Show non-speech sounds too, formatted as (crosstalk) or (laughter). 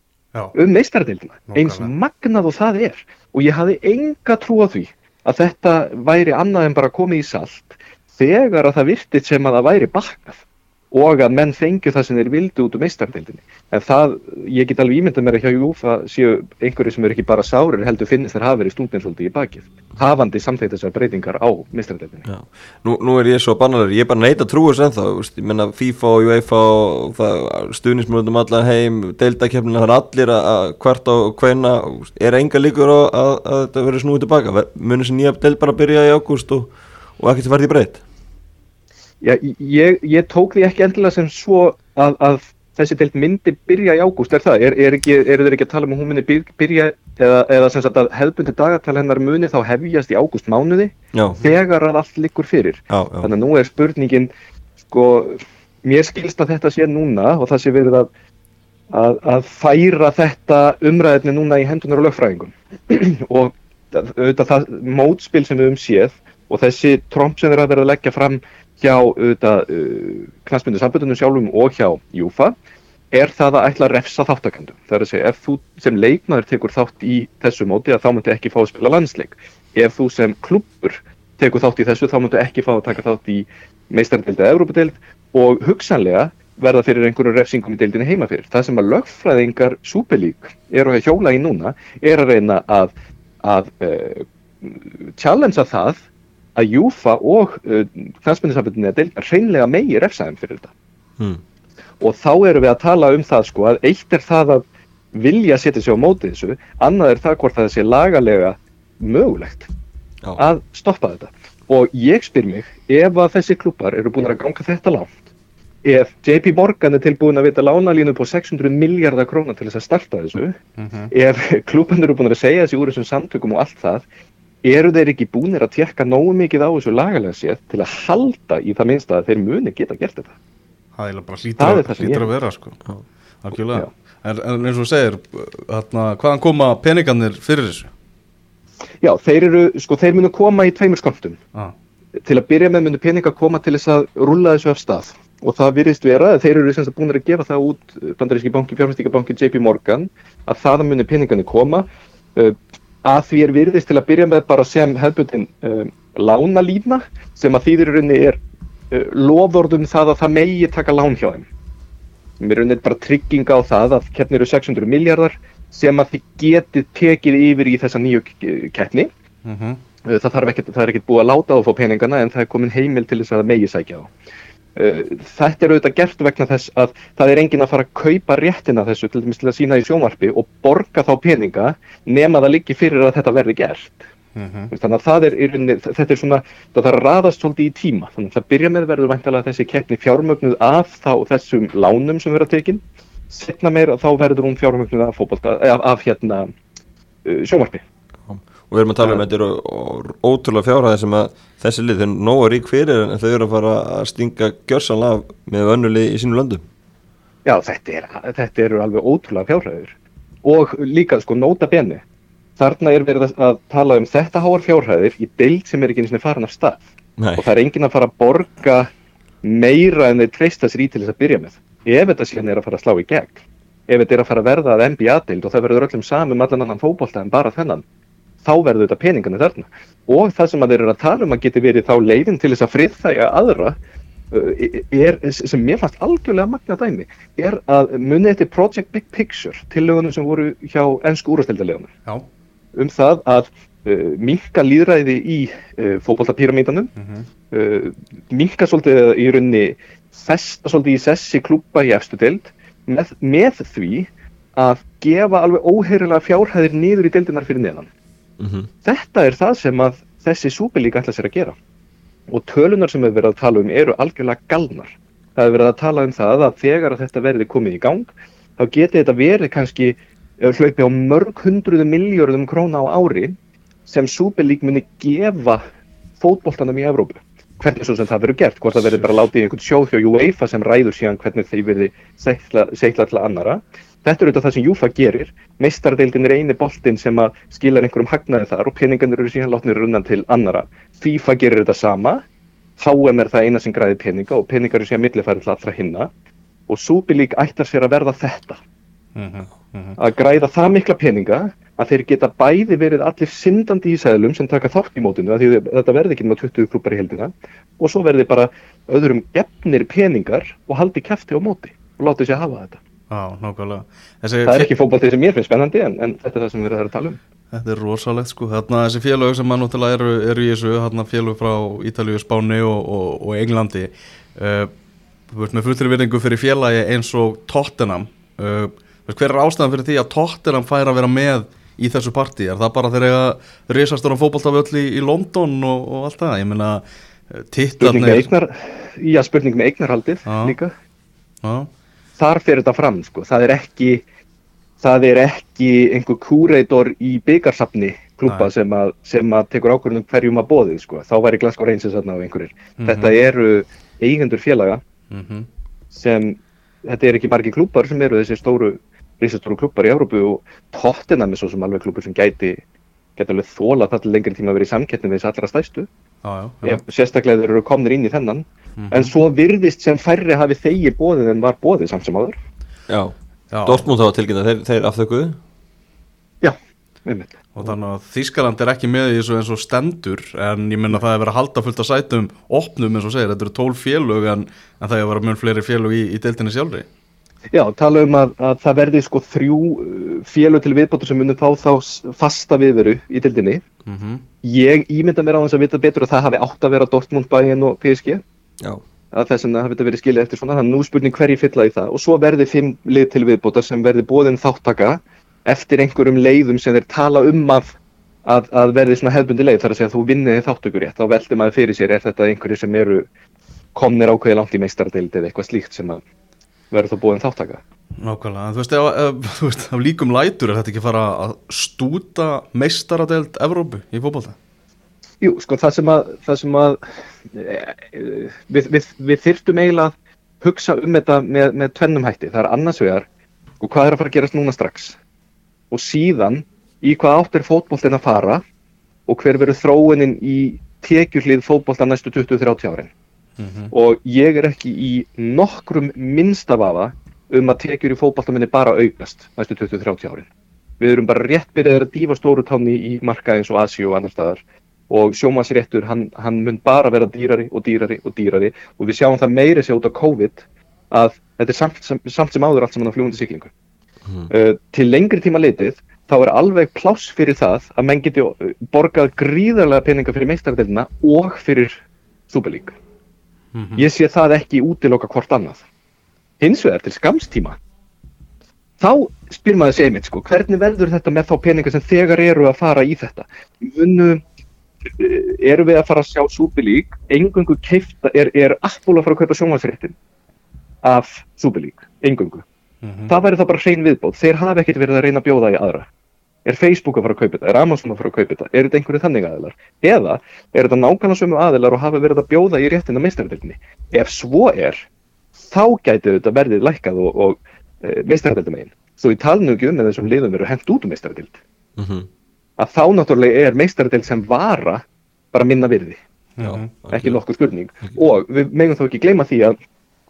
Já. um meistaradeildina eins magnað og það er og ég hafði enga trú á því að þetta væri annað en bara komið í salt þegar að það virtið sem að það væri bakkað og að menn fengju það sem þeir vildu út um meistardildinni. En það, ég get alveg ímyndað mér að hjá Júfa séu einhverju sem eru ekki bara sárir heldur finnist þeir hafa verið stúndin svolítið í bakið. Hafandi samþeitt þessar breytingar á meistardildinni. Nú, nú er ég svo bannaður, ég er bara neitt að trúa þess ennþá, ég menna FIFA og UEFA og stuðnismjöndum allar heim, deildakefnina, það er allir að hvert á hveina, er enga líkur að, að, að þetta verður snúið tilbaka. Munir sem nýja deild bara byrja í ágúst og, og ekkert verði breytt? Já, ég, ég tók því ekki endilega sem svo að, að þessi deilt myndi byrja í ágúst, er það? Er, er, ekki, er þeir ekki að tala um að hún myndi byrja eða, eða sem sagt að hefðbundi dagatal hennar muni þá hefjast í ágúst mánuði já. þegar að allt likur fyrir. Já. Þannig að nú er spurningin, sko, mér skilst að þetta sé núna og það sé verið að, að, að færa þetta umræðinni núna í hendunar og lögfræðingum (clears throat) og auðvitað það mótspil sem við um séð og þessi tromp sem þeir að vera að leggja fram hjá uh, knastmyndu sambundunum sjálfum og hjá Júfa er það að ætla að refsa þáttakandum. Það er að segja, ef þú sem leikmaður tekur þátt í þessu móti, þá myndu ekki fá að spila landsleik. Ef þú sem klubbur tekur þátt í þessu, þá myndu ekki fá að taka þátt í meistarndeild eða Európa-deild og hugsanlega verða fyrir einhverju refsingum í deildinu heima fyrir. Það sem að lögfræðingar súpelík eru að hjóla í núna er að reyna að, að uh, challengea það að Júfa og uh, knastmyndinsambundinni að deilta reynlega megi refsaðum fyrir þetta hmm. og þá eru við að tala um það sko að eitt er það að vilja setja sig á mótið þessu annað er það hvort það sé lagalega mögulegt Já. að stoppa þetta og ég spyr mig ef að þessi klubbar eru búin að ganga þetta langt ef JP Morgan er tilbúin að vita lánalínu på 600 miljardar krónar til þess að starta þessu mm -hmm. ef klúbandur eru búin að segja þessi úr þessum samtökum og allt það eru þeir ekki búinir að tjekka nógu mikið á þessu lagalega séð til að halda í það minnst að þeir muni geta gert þetta? Það er bara er að, að vera sko. Algjörlega. En, en eins og segir, þarna, hvaðan koma peningarnir fyrir þessu? Já, þeir eru, sko, þeir munu koma í tveimur skamtum Ah, til að byrja með munu peninga koma til þess að rúlla þessu af stað. Og það virðist vera að þeir eru sem sagt búin að gefa það út bandaríski banki, fjárfæstíkabanki JP Morgan að það muni peningarnir koma. Uh, að því er virðist til að byrja með bara sem hefðbundin uh, lánalína sem að þýðir í rauninni er uh, lofordum það að það megi taka lán hjá þeim. Sem er rauninni bara trygginga á það að keppni eru 600 miljardar sem að þið getið tekið yfir í þessa nýju keppni. Mm Uh, það, þarf ekkert, það er ekkert búið að láta á að fá peningana en það er komin heimil til þess að það megi sækja á. Uh, þetta er auðvitað gert vegna þess að það er enginn að fara að kaupa réttina þessu til dæmis til að sína í sjónvarpi og borga þá peninga nema það liggi fyrir að þetta verði gert. -hmm. Þannig að er, rauninni, þetta er svona, það þarf að raðast svolítið í tíma. Þannig að það byrja með verður væntalega þessi keppni fjármögnuð af þá þessum lánum sem verða tekin. Setna meira þá verður hún fjármögnuð af, fótbolta, af, af hérna uh, sjónvarpi. Og við erum að tala um þetta eru ótrúlega fjárhæði sem að þessi lið, þau eru nóga rík fyrir en þau eru að fara að stinga gjörsanlega af með önnuli í sínum löndum. Já, þetta, er, þetta eru alveg ótrúlega fjárhæður og líka sko nota beni þarna er verið að- tala um þetta háar fjárhæðir í deild sem er ekki einu sinni farin af stað. Nei, og það er enginn að fara að borga meira en þeir treysta sér í til þess að byrja með. Ef þetta síðan er að fara að slá í gegn. Ef þetta er að fara að verða að NBA-deild og það verður öllum samum allan annan fótbolta en bara þennan þá verður þetta peningarnir þarna. Og það sem að þeir eru að tala um að geti verið þá leiðin til þess að friðþæga aðra uh, er, sem mér fannst algjörlega magna dæmi, er að munið þetta Project Big Picture tillögunum sem voru hjá ennsku úrastildalegunum Já. Um það að uh, minka líðræði í uh, fótboltapíramítanum mm -hmm. uh, minka svolítið í rauninni festa svolítið í sessi klúpa í efstu deild með, með því að gefa alveg óheirilega fjárhæðir niður í deildinar fyrir neðan mm þetta er það sem að þessi súpilík ætla sér að gera. Og tölunar sem við verðum að tala um eru algjörlega galnar. Það er verið að tala um það að þegar þetta verði komið í gang þá geti þetta verið kannski eh, hlaupi á mörg hundruðu miljörðum króna á ári sem súpilík muni gefa fótboltanum í Evrópu. Hvernig svo sem það verður gert, hvort það verður bara látið í einhvern sjóð hjá UEFA sem ræður síðan hvernig þeir verði seikla til annara Þetta er auðvitað það sem Júfa gerir. Meistardeildin er eini boltinn sem að skilar einhverjum hagnaði þar og peningarnir eru síðan látnir runnan til annara. FIFA gerir þetta sama, HM er það eina sem græði peninga og peningar eru síðan millifærið til allra hinna og Súbilík ætlar sér að verða þetta, Mm -hmm. að græða það mikla peninga að þeir geta bæði verið allir syndandi í sæðlum sem taka þátt í mótinu að því þetta verði ekki með 20 klúpar í heldina og svo verði bara öðrum gefnir peningar og haldi kæfti á móti og láti sér hafa þetta. Já, nákvæmlega. Þessi, Það er ekki fótboltið sem mér finnst spennandi en, en þetta er það sem við erum að tala um. Þetta er rosalegt sko, þarna þessi félög sem mann náttúrulega eru, eru í þessu, þarna félög frá Ítalíu, Spáni og, og, og Englandi uh, þú veist, með fullri virðingu fyrir félagi eins og Tottenham. Uh, hver er ástæðan fyrir því að Tottenham fær að vera með í þessu partí, er það bara þegar eiga risastur á fótboltaföll í, í London og, og allt það, ég meina eignar, já spurning með eignarhaldið líka, Já, þar fer þetta fram sko, það er ekki það er ekki einhver kúreitor í byggarsafni klúpa sem að, sem að tekur ákvörðum hverjum að bóðið sko, þá væri Glasgow Rangers þarna á einhverjir. Mhm. Þetta eru eigendur félaga mm sem, þetta er ekki margi klúpar sem eru þessi stóru, risastóru klúpar í Európu og Tottenham er svo sem alveg klúpur sem gæti, gæti alveg þóla það til lengri tíma að vera í samkettni við þessi allra stæstu, já, já, sérstaklega þeir eru komnir inn í þennan, Mhm. en svo virðist sem færri hafi þegi bóðið en var bóðið samt sem áður. Já, já. Dortmund þá tilkynna, þeir, þeir afþökuðu Já, einmitt. og þannig að Þískaland er ekki með í þessu eins og stendur en ég minna það er verið að halda fullt af sætum opnum eins og segir, þetta eru tól félög en, en það er að vera mjög fleiri félög í, í deildinni sjálfri Já, tala um að, að það verði sko þrjú uh, félög til viðbótur sem munum fá þá fasta viðveru í dildinni. mm -hmm. Ég ímynda mér á þess að vita betur að það hafi átt að vera Dortmund, Bayern og PSG. Já, Að þess að hafi þetta verið skilið eftir svona, þannig nú spurning hverji fylla í það. Og svo verði fimm lið til viðbótar sem verði bóðin þáttaka eftir einhverjum leiðum sem þeir tala um að, að, að verði svona hefbundi leið. Það er að segja að þú vinniði þáttökur rétt. Þá veldi maður fyrir sér, er þetta einhverju sem eru komnir ákveði langt í meistardeild eða eitthvað slíkt sem að verður þá búin þáttaka Nákvæmlega, en þú veist, ef, (laughs) þú veist, af líkum lætur er þetta ekki fara að stúta meistaradeild Evrópu í fókbalta? Jú, sko, það sem að, það sem að e, við, við, við þyrftum eiginlega að hugsa um þetta með, með tvennum hætti. Það er annars vegar, og hvað er að fara að gerast núna strax? Og síðan, í hvað átt er fótbollin að fara og hver verður þróunin í tekjurlið fótbollta næstu 20-30 árin. Mm -hmm. Og ég er ekki í nokkrum minnstafafa um að tekjur í fótbollta minni bara aukast næstu 20-30 árin. Við erum bara rétt byrjaðið að dífa stóru táni í marka eins og Asi og annar staðar og sjómasréttur hann, hann mun bara vera dýrari og dýrari og dýrari og við sjáum það meiri sér út á COVID að þetta er samt, samt, samt sem áður allt saman á fljúandi syklingu. Mm. Uh, til lengri tíma litið þá er alveg pláss fyrir það að menn geti borgað gríðarlega peninga fyrir meistardelina og fyrir súbelík. Mm -hmm. Ég sé það ekki útiloka hvort annað. Hins vegar til skamstíma þá spyr maður segið mitt sko, hvernig verður þetta með þá peninga sem þegar eru að fara í þetta? Munum erum við að fara að sjá Súbelík engungu keifta, er, er Apple að fara að kaupa sjónvarsréttin af Súbelík, engungu mm -hmm. það væri það bara hrein viðbót, þeir hafa ekkert verið að reyna að bjóða í aðra er Facebook að fara að kaupa þetta, er Amazon að fara að kaupa þetta? Er þetta einhverju þannig aðilar, eða er þetta nákvæmlega sömu aðilar og hafa verið að bjóða í réttin að meistaröldinni, ef svo er þá gæti þetta verðið lækkað og, og e, meistaröldum einn, svo í talnum ekki um með þessum liðum eru hendt út um meistaröld mm -hmm að þá náttúrulega er meistardel sem vara bara minna virði. Já, ekki nokkuð spurning. Okay. og við megum þá ekki gleyma því að,